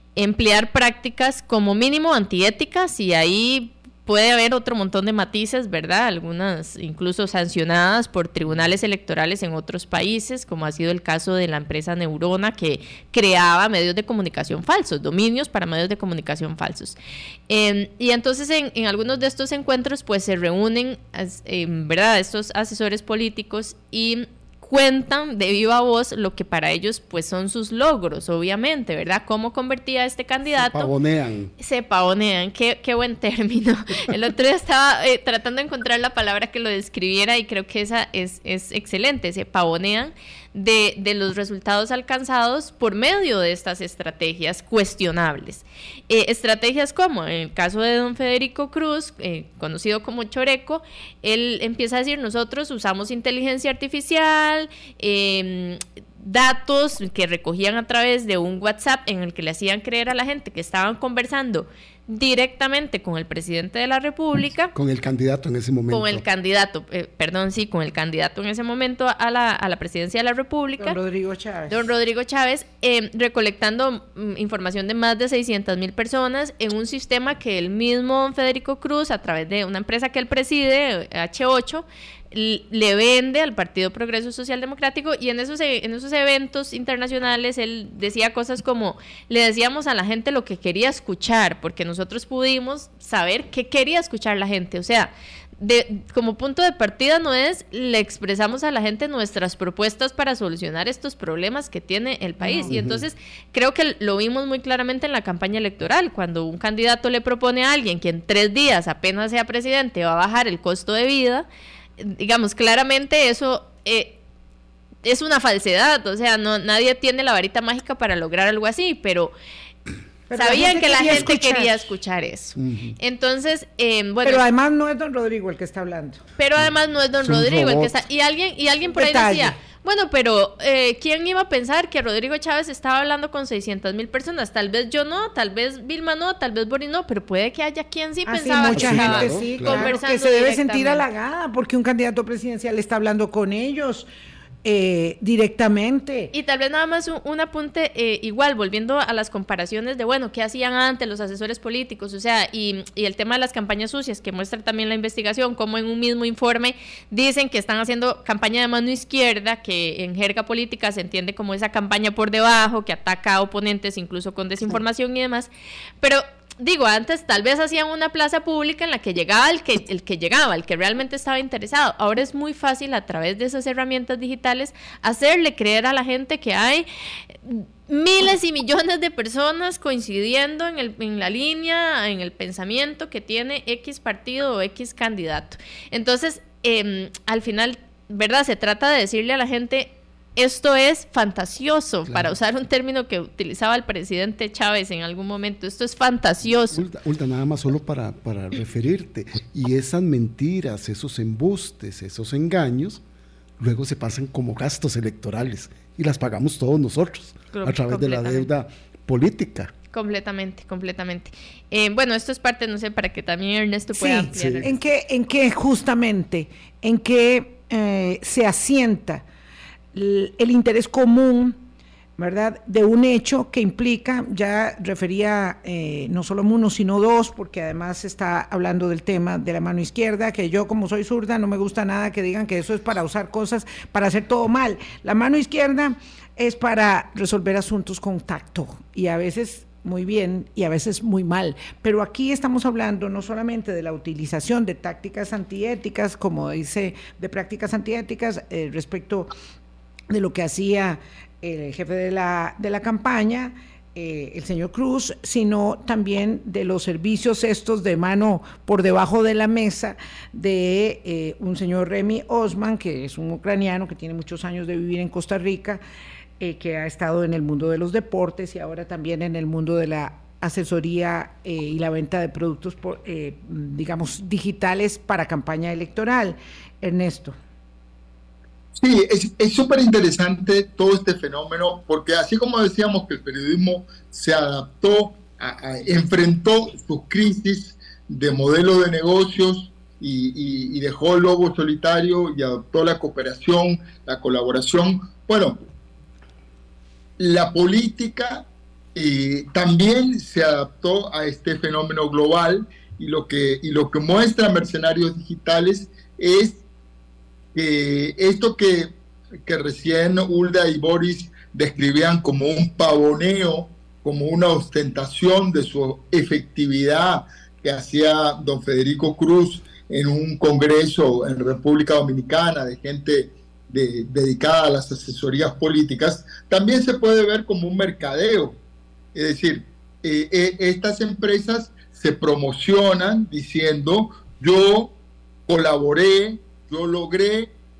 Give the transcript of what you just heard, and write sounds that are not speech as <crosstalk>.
emplear prácticas como mínimo antiéticas y ahí puede haber otro montón de matices, ¿verdad? Algunas incluso sancionadas por tribunales electorales en otros países, como ha sido el caso de la empresa Neurona, que creaba medios de comunicación falsos, dominios para medios de comunicación falsos. Em, y entonces en, algunos de estos encuentros, pues se reúnen, em, ¿verdad?, estos asesores políticos y cuentan de viva voz lo que para ellos pues son sus logros, obviamente, ¿verdad? ¿Cómo convertía a este candidato? Se pavonean. Se pavonean, qué, qué buen término. <laughs> El otro día estaba eh, tratando de encontrar la palabra que lo describiera y creo que esa es, es excelente, se pavonean de, de, los resultados alcanzados por medio de estas estrategias cuestionables. Eh, estrategias como, en el caso de don Federico Cruz, eh, conocido como Choreco, él empieza a decir, nosotros usamos inteligencia artificial, eh, datos que recogían a través de un WhatsApp en el que le hacían creer a la gente que estaban conversando directamente con el presidente de la República. Con el candidato en ese momento. Con el candidato, eh, perdón, sí, con el candidato en ese momento a la, a la presidencia de la República. Don Rodrigo Chávez. Don Rodrigo Chávez, eh, recolectando mm, información de más de 600 mil personas en un sistema que el mismo Federico Cruz, a través de una empresa que él preside, H8, le vende al Partido Progreso Social Democrático y en esos, e, en esos eventos internacionales él decía cosas como, le decíamos a la gente lo que quería escuchar, porque nosotros pudimos saber qué quería escuchar la gente. O sea, de, como punto de partida no es, le expresamos a la gente nuestras propuestas para solucionar estos problemas que tiene el país. Y entonces creo que lo vimos muy claramente en la campaña electoral, cuando un candidato le propone a alguien que en tres días apenas sea presidente va a bajar el costo de vida, digamos, claramente eso eh, es una falsedad, o sea, no, nadie tiene la varita mágica para lograr algo así, pero, sabían que la gente quería escuchar eso. Entonces, eh, bueno. Pero además no es don Rodrigo el que está hablando. Pero además no es don Rodrigo el que está. Y alguien, y alguien por ahí decía, bueno, pero eh, ¿quién iba a pensar que Rodrigo Chávez estaba hablando con 600 mil personas? Tal vez yo no, tal vez Vilma no, tal vez Boris no, pero puede que haya quien sí ah, pensaba mucha gente sí, que se debe sentir halagada porque un candidato presidencial está hablando con ellos eh, directamente. Y tal vez nada más un, apunte eh, igual, volviendo a las comparaciones de, bueno, ¿qué hacían antes los asesores políticos? O sea, y, y, el tema de las campañas sucias, que muestra también la investigación, como en un mismo informe dicen que están haciendo campaña de mano izquierda, que en jerga política se entiende como esa campaña por debajo, que ataca a oponentes incluso con desinformación y demás. Pero digo, antes tal vez hacían una plaza pública en la que llegaba el que, el que llegaba, el que realmente estaba interesado. Ahora es muy fácil a través de esas herramientas digitales hacerle creer a la gente que hay miles y millones de personas coincidiendo en, el, en la línea, en el pensamiento que tiene X partido o X candidato. Entonces, em, al final, ¿verdad? Se trata de decirle a la gente, esto es fantasioso, para usar un término que utilizaba el presidente Chávez en algún momento. Esto es fantasioso. Ulta, nada más solo para, para referirte. Y esas mentiras, esos embustes, esos engaños, luego se pasan como gastos electorales y las pagamos todos nosotros a través de la deuda política. Completamente, completamente. Eh, bueno, esto es parte, no sé, para que también Ernesto pueda sí, ¿En qué, en qué justamente, en qué eh, se asienta el interés común, ¿verdad?, de un hecho que implica, ya refería eh, no solo uno, sino dos, porque además está hablando del tema de la mano izquierda, que yo como soy zurda no me gusta nada que digan que eso es para usar cosas, para hacer todo mal. La mano izquierda es para resolver asuntos con tacto y a veces muy bien y a veces muy mal. Pero aquí estamos hablando no solamente de la utilización de tácticas antiéticas, como dice, de prácticas antiéticas eh, respecto de lo que hacía el jefe de la, de la campaña, eh, el señor Cruz, sino también de los servicios estos de mano por debajo de la mesa de eh, un señor Remy Osman, que es un ucraniano que tiene muchos años de vivir en Costa Rica, eh, que ha estado en el mundo de los deportes y ahora también en el mundo de la asesoría y la venta de productos, digamos, digitales para campaña electoral. Ernesto. Sí, es súper interesante todo este fenómeno, porque así como decíamos que el periodismo se adaptó, enfrentó sus crisis de modelo de negocios y, dejó el lobo solitario y adoptó la cooperación, la colaboración. Bueno, la política eh, también se adaptó a este fenómeno global y lo que, y lo que muestra Mercenarios Digitales es esto que, que recién Hulda y Boris describían como un pavoneo, como una ostentación de su efectividad que hacía don Federico Cruz en un congreso en República Dominicana de gente dedicada a las asesorías políticas, también se puede ver como un mercadeo. Es decir, eh, eh, estas empresas se promocionan diciendo yo colaboré yo logré